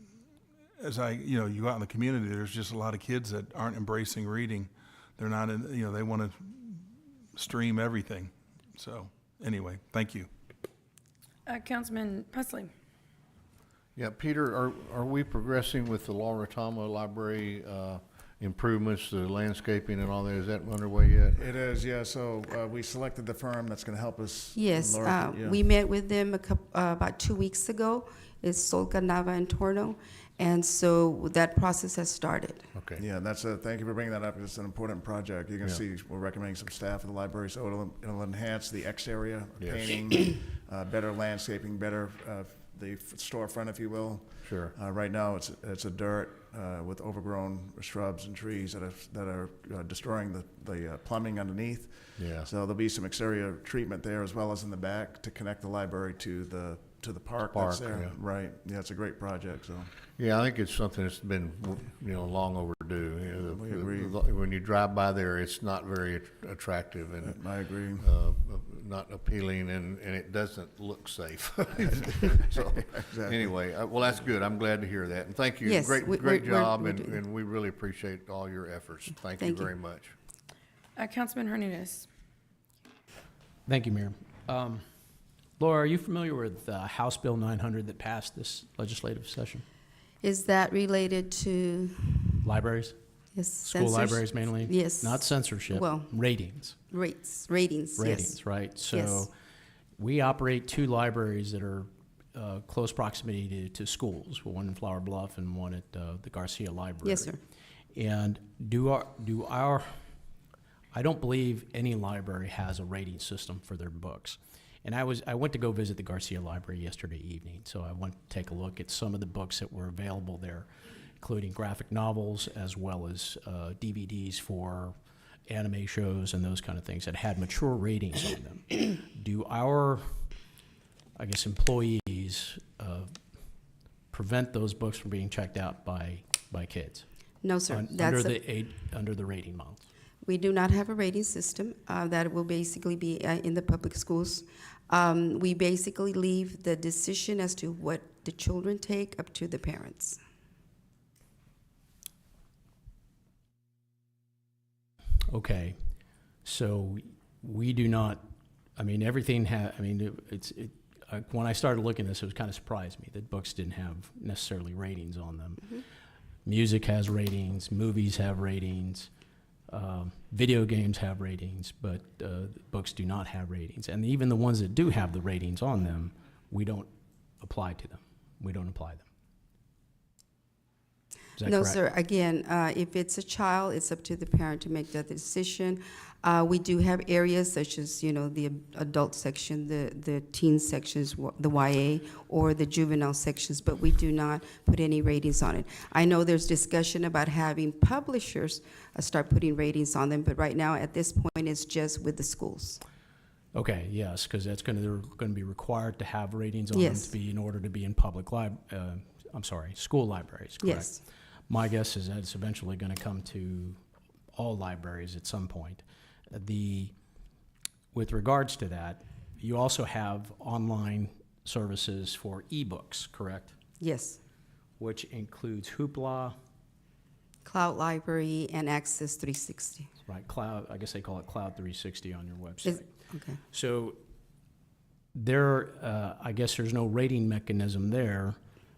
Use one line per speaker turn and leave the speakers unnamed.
as I, you know, you go out in the community, there's just a lot of kids that aren't embracing reading. They're not, in, you know, they want to stream everything. So, anyway, thank you.
Uh, Councilman Pusley.
Yeah, Peter, are, are we progressing with the Laura Tomo Library uh, improvements, the landscaping and all that? Is that underway yet?
It is, yeah, so uh, we selected the firm that's going to help us.
Yes,
lower-
uh,
yeah.
we met with them a coup uh, about two weeks ago. It's Solca Nava and Torno. And so that process has started.
Okay.
Yeah, that's a, thank you for bringing that up, it's an important project. You're going to see, we're recommending some staff at the library, so it'll, it'll enhance the X area,
Yes.
painting, uh, better landscaping, better, uh, the f- storefront, if you will.
Sure.
Uh, Right now, it's, it's a dirt uh, with overgrown shrubs and trees that are, that are uh, destroying the, the uh, plumbing underneath.
Yeah.
So there'll be some exterior treatment there as well as in the back to connect the library to the, to the park that's
Park, yeah.
there. Right, yeah, it's a great project, so.
Yeah, I think it's something that's been, you know, long overdue. You know, the-
We agree.
the- When you drive by there, it's not very att- attractive and
I agree.
uh, not appealing and, and it doesn't look safe. So, anyway, uh, well, that's good. I'm glad to hear that. And thank you.
Yes,
Great,
we-
great
we're- we're-
job
we're
and,
doing-
and we really appreciate all your efforts. Thank you
Thank you.
very much.
Uh, Councilman Hernandez.
Thank you, Mayor. Um, Laura, are you familiar with uh, House Bill 900 that passed this legislative session?
Is that related to
Libraries,
yes,
school
censors-
libraries mainly?
Yes.
Not censorship,
Well-
ratings,
Rates, ratings, yes.
ratings, right?
Yes.
So we operate two libraries that are uh, close proximity to, to schools, one in Flower Bluff and one at uh, the Garcia Library.
Yes, sir.
And do our, do our, I don't believe any library has a rating system for their books. And I was, I went to go visit the Garcia Library yesterday evening, so I went to take a look at some of the books that were available there, including graphic novels as well as uh, DVDs for anime shows and those kind of things that had mature ratings on them. Do our, I guess, employees uh, prevent those books from being checked out by, by kids?
No, sir.
Un- Under
That's a-
the, aid- under the rating model.
We do not have a rating system. uh, That will basically be uh, in the public schools. Um, We basically leave the decision as to what the children take up to the parents.
Okay, so we do not, I mean, everything ha, I mean, it- it's, it, uh, when I started looking at this, it was kind of surprised me that books didn't have necessarily ratings on them.
Mm-hmm.
Music has ratings, movies have ratings, um, video games have ratings, but, uh, books do not have ratings. And even the ones that do have the ratings on them, we don't apply to them. We don't apply them. Is that
No,
correct?
sir. Again, uh, if it's a child, it's up to the parent to make that decision. Uh, We do have areas such as, you know, the adult section, the the teen sections, wh- the YA, or the juvenile sections, but we do not put any ratings on it. I know there's discussion about having publishers uh, start putting ratings on them, but right now, at this point, it's just with the schools.
Okay, yes, because that's going to, they're going to be required to have ratings on them
Yes.
to be in order to be in public lib, uh, I'm sorry, school libraries, correct?
Yes.
My guess is that it's eventually going to come to all libraries at some point. The, with regards to that, you also have online services for ebooks, correct?
Yes.
Which includes Hoopla,
Cloud Library and Access 360.
right, Cloud, I guess they call it Cloud 360 on your website.
Is- Okay.
So there, uh, I guess there's no rating mechanism there